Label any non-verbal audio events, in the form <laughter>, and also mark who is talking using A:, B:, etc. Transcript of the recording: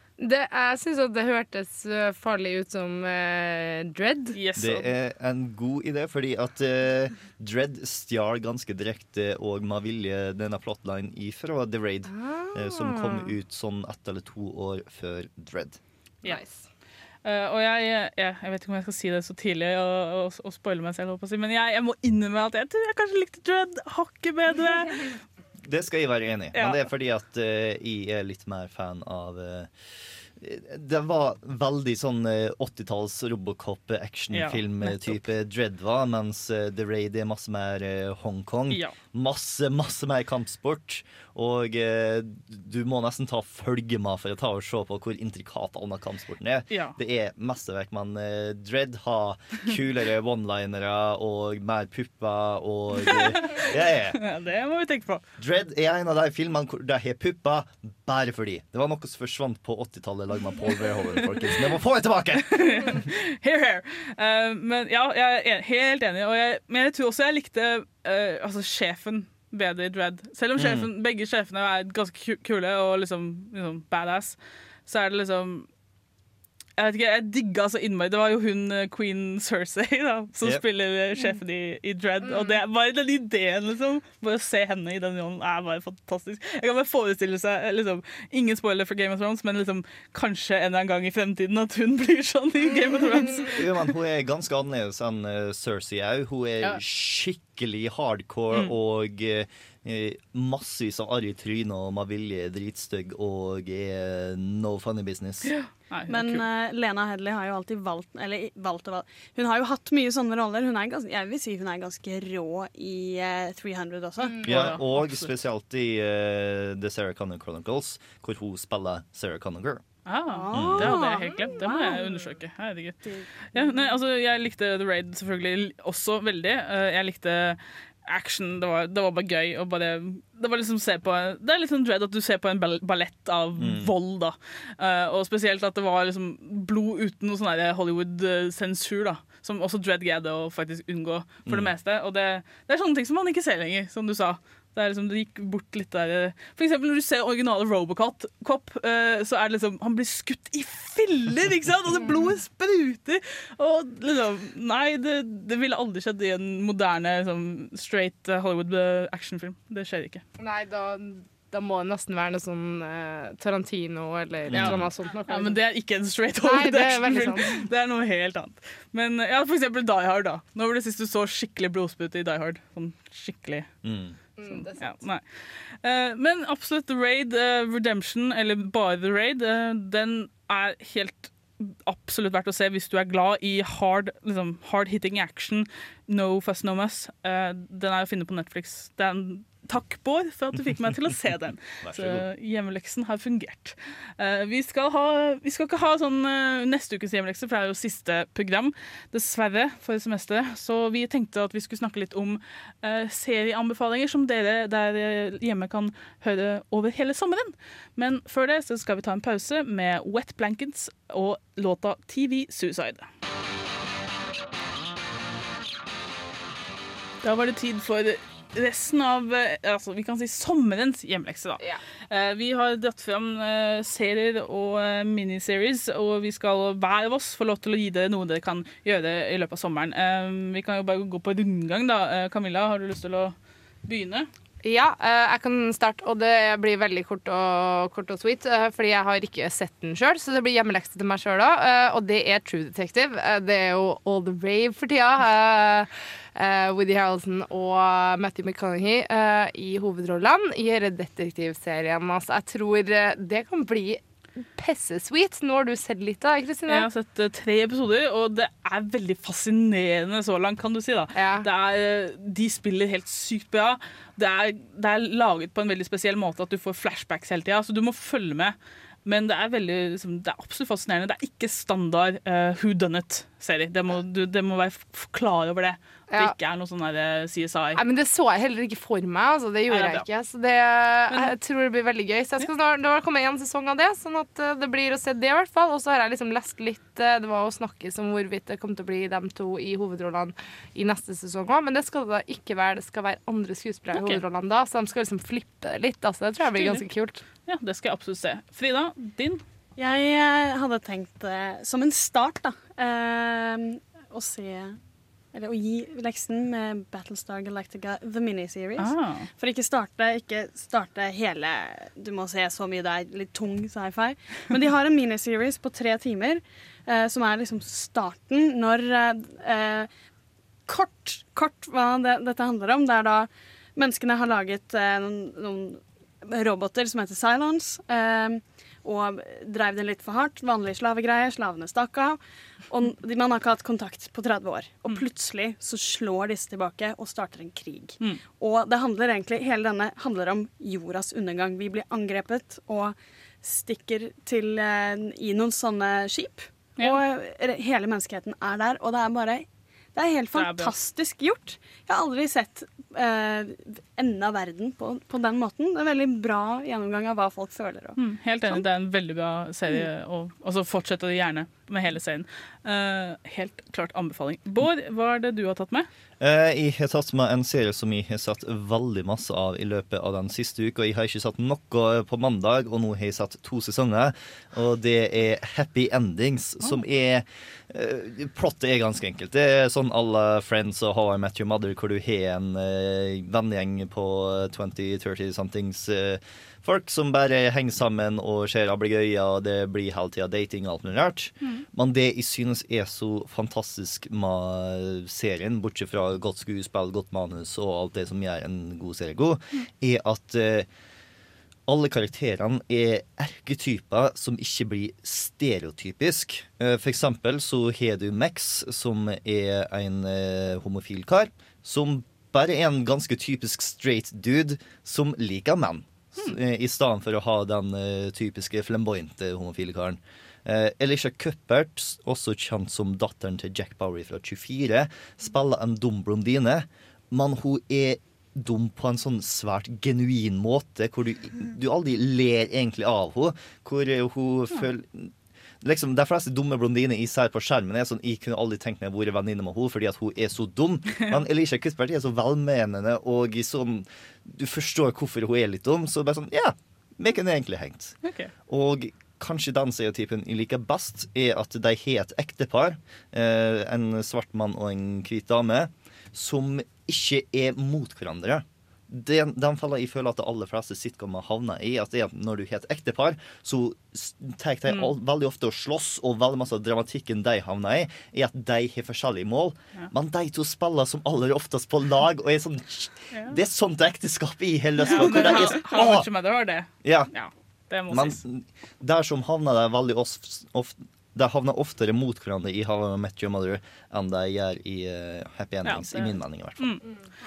A: Det, jeg syns at det hørtes uh, farlig ut som uh, Dread.
B: Det er en god idé, fordi at uh, Dread stjal ganske direkte og med vilje denne plotline ifra The Raid, eh, som kom ut sånn ett eller to år før Dread.
C: Ja. Uh, og jeg, jeg, jeg vet ikke om jeg skal si det så tidlig og, og, og spoile meg selv, på men jeg, jeg må innrømme at jeg tror jeg kanskje likte Dread hakket bedre. <laughs>
B: Det skal jeg være enig i,
C: Ja.
B: men det er fordi at uh, jeg er litt mer fan av eh, det var veldig sånn eh, 80-talls Robocop-actionfilm-type Dread var, mens eh, The Raid er masse mer eh, Hongkong.
C: Ja.
B: Masse, masse mer kampsport. Og eh, du må nesten ta følge med for å ta og se på hvor intrikat all kampsporten er.
C: Ja.
B: Det er mesterverk, men eh, Dread har kulere <laughs> one-linere og mer pupper og <laughs> eh, ja, ja.
C: Ja, det må vi tenke på.
B: Dread er en av de filmene hvor de har pupper bare fordi. Det var noe som forsvant på 80-tallet, laget med Paul Verhoeven, folkens. Vi må få det tilbake!
C: Here, here. Uh, men ja, jeg er helt enig. Jeg, men jeg tror også jeg likte uh, altså sjefen bedre i Dread. Selv om
B: Mm.
C: begge sjefene er ganske kule og liksom, liksom badass, så er det liksom jeg vet ikke, jeg digga så innmari. Det var jo hun eh, queen Cersei <laughs> da, som
B: Yep.
C: spiller eh, sjefen i, i Dread. Og det bare den ideen, liksom. Bare å se henne i den rollen er bare fantastisk. Jeg kan bare forestille seg eh, liksom, Ingen spoiler for Game of Thrones, men liksom, kanskje en eller annen gang i fremtiden at hun <laughs> blir sånn i Game of Thrones. <laughs>
B: Jo, men hun er ganske annerledes enn Cersei òg. Hun er
C: Ja.
B: skikkelig hardcore
C: Mm.
B: og massevis av arr i trynet og med vilje dritstygg og er no funny business.
D: Men uh, Lena Hedley har jo alltid valgt Eller valgt og valgt Hun har jo hatt mye sånne roller. Hun er ganske, jeg vil si hun er ganske rå i uh, 300 også.
B: Ja, og spesielt i uh, The Sarah Connor Chronicles, hvor hun spiller Sarah Connor Girl.
C: Ah, Det hadde jeg helt glemt. Det må jeg undersøke. Herregud. Ja, nei, altså, jeg likte The Raid selvfølgelig også veldig. Eh, Jeg likte action. Det var, det var bare gøy. Bare, det, var liksom se på, det er litt sånn dread at du ser på en ballett av
B: Mm.
C: vold. da. Uh, og spesielt at det var liksom blod uten noe sånn Hollywood-sensur. da. Som også Dread greide å faktisk unngå for det
B: Mm.
C: meste. Og det, det er sånne ting som man ikke ser lenger, som du sa. Det, er liksom, det gikk bort litt der For eksempel når du ser originale Robocop, Cop, eh, så er det liksom Han blir skutt i filler, ikke sant? Og det blodet spruter! Og liksom Nei, det, det ville aldri skjedd i en moderne liksom, straight eh, Hollywood eh, actionfilm. Det skjer ikke.
A: Nei, da, da må det nesten være noe sånn eh, Tarantino eller
C: Ja.
A: sånt. Noe.
C: Ja, Men det er ikke en straight Hollywood
A: det.
C: Det er noe helt annet. Men ja, for eksempel Die Hard. da Nå var det sist du så skikkelig blodsprut i Die Hard? Sånn skikkelig
B: Mm.
A: Mm, det er sant.
C: uh, men absolutt The Raid, uh, Redemption, eller bare The Raid, uh, den er helt absolutt verdt å se hvis du er glad i hard, liksom, hard hitting action. No fuss, no muss. Den er å finne på Netflix. Det er en Takk, Bård, for at du fikk meg til å se <laughs> den.
B: Så
C: hjemmeleksen har fungert. Eh, vi, skal ha, vi skal ikke ha sånn eh, neste ukes hjemmelekse, for det er jo siste program, dessverre, for semesteret. Så vi tenkte at vi skulle snakke litt om eh, serieanbefalinger som dere der hjemme kan høre over hele sommeren. Men før det så skal vi ta en pause med Wet Blankets og låta TV Suicide. Da var det tid for resten av eh, altså, vi kan si sommerens hjemlekse. da. Eh, vi har dratt fram eh, serier og eh, miniseries, og vi skal hver av oss få lov til å gi dere noe dere kan gjøre i løpet av sommeren. Vi kan jo bare gå på rundgang, da. Camilla, har du lyst til å begynne?
A: Ja, jeg kan starte, og det blir veldig kort og, kort og sweet, fordi jeg har ikke sett den sjøl, så det blir hjemmelekse til meg sjøl òg, og det er True Detective. Det er jo all the rave for tida. Eh, Woody Harrelson og Matthew McConaughey eh, i hovedrollene i detektivserien. Altså, jeg tror eh, det kan bli pesse-sweet. Nå har du sett litt av Kristine?
C: Jeg har sett tre episoder, og det er veldig fascinerende så langt, kan du si. da. Det er, de spiller helt sykt bra. Det er, det er laget på en veldig spesiell måte at du får flashbacks hele tida, så du må følge med. Men det er, veldig, liksom, det er absolutt fascinerende. Det er ikke standard uh, who done it-serie. Det, må- du- det må være klar over det. det
A: Ja.
C: ikke er noe sånn CSI.
A: Nei, men Det så jeg heller ikke for meg. Altså. Det gjorde
C: Nei, det
A: jeg ikke. Så det, jeg tror det blir veldig gøy. Så jeg skal snart, Det kommer en sesong av det, sånn at eh, det blir å se det, i hvert fall. Og så har jeg liksom lest litt eh, Det var å snakkes om hvorvidt det kommer til å bli dem to i hovedrollene i neste sesong òg, men det skal det da ikke være. Det skal være andre skuespillere i hovedrollene da, så de skal liksom flippe det litt. Altså. Det tror jeg blir ganske kult.
C: Ja, det skal jeg absolutt se. Frida, din?
D: Jeg eh, hadde tenkt eh, som en start, da, eh, å se Eller å gi leksen med Battlestar Galactica The Miniseries.
C: Ah.
D: For ikke starte, ikke starte hele Du må se så mye, det er litt tung sci-fi. Men de har en miniseries på tre timer, eh, som er liksom starten når eh, Kort, kort hva det, dette handler om. Det er da menneskene har laget eh, noen, noen roboter som heter Cylons. Eh, og drev den litt for hardt. Vanlige slavegreier. Slavene stakk av. Og man har ikke hatt kontakt på 30 år. Og plutselig så slår disse tilbake og starter en krig.
C: Mm.
D: Og det handler egentlig, hele denne handler om jordas undergang. Vi blir angrepet og stikker til eh, i noen sånne skip. Og hele menneskeheten er der, og det er bare det er helt fantastisk gjort. Jeg har aldri sett eh, enden av verden på, på den måten. Det er veldig bra gjennomgang av hva folk føler. Og.
C: Mm, helt enig, det er en veldig bra serie. Og, og så fortsetter det gjerne med hele serien. Uh, helt klart anbefaling. Bård, hva er det du har tatt med?
B: Uh, Jeg har tatt med en serie som jeg har satt veldig masse av i løpet av den siste uka. Jeg har ikke satt noe på mandag, og nå har jeg satt to sesonger. Og det er Happy Endings, som er uh, Plottet er ganske enkelt. Det er sånn alle Friends og How I Met Your Mother, hvor du har en uh, vennegjeng på 20-30 somethings. Folk som bare henger sammen og ser ablegøyer, og det blir hele tida dating og alt mulig rart.
C: Mm.
B: Men det jeg synes er så fantastisk med serien, bortsett fra godt skuespill, godt manus og alt det som gjør en god serie god, er at eh, alle karakterene er erketyper som ikke blir stereotypisk. Eh, For eksempel så har du Max, som er en eh, homofil kar, som bare er en ganske typisk straight dude som liker menn. S- eh, I stedet for å ha den eh, typiske flamboyante homofile karen. Eh, Elisha Cuppert, også kjent som datteren til Jack Bowery fra 24, spiller en dum blondine, men hun er dum på en sånn svært genuin måte, hvor du, du aldri ler egentlig av henne. Hvor eh, hun føler Liksom, De fleste dumme blondiner jeg ser på skjermen, er sånn Jeg kunne aldri tenkt meg å være venninne med henne fordi at hun er så dum. <laughs> Men Elisha Cuthbert er så velmenende, og sånn Du forstår hvorfor hun er litt dum. Så bare sånn Ja, vi kunne egentlig hengt. Og kanskje den stereotypen jeg liker best, er at de har et ektepar, eh, en svart mann og en hvit dame, som ikke er mot hverandre. Den, den fella jeg føler at de aller fleste sitcomer havner i, at det er når du har et ektepar, så tar de
C: Mm.
B: veldig ofte å slåss, og veldig masse av dramatikken de havner i, er at de har forskjellige mål.
C: Ja.
B: Men de to spiller som aller oftest på lag, og er sånn
C: Ja.
B: Det er sånt ekteskap i hele
C: Ja,
B: hvor
C: men
B: de
C: How,
B: er
C: how Much Mother det.
B: Ja.
C: Ja, det må
B: Men
C: sies.
B: der som havner de veldig ofte, ofte de havner oftere mot hverandre i How I Met Your Mother enn de gjør i uh, Happy Endings,
C: det-
B: i min mening i hvert fall.
C: Mm.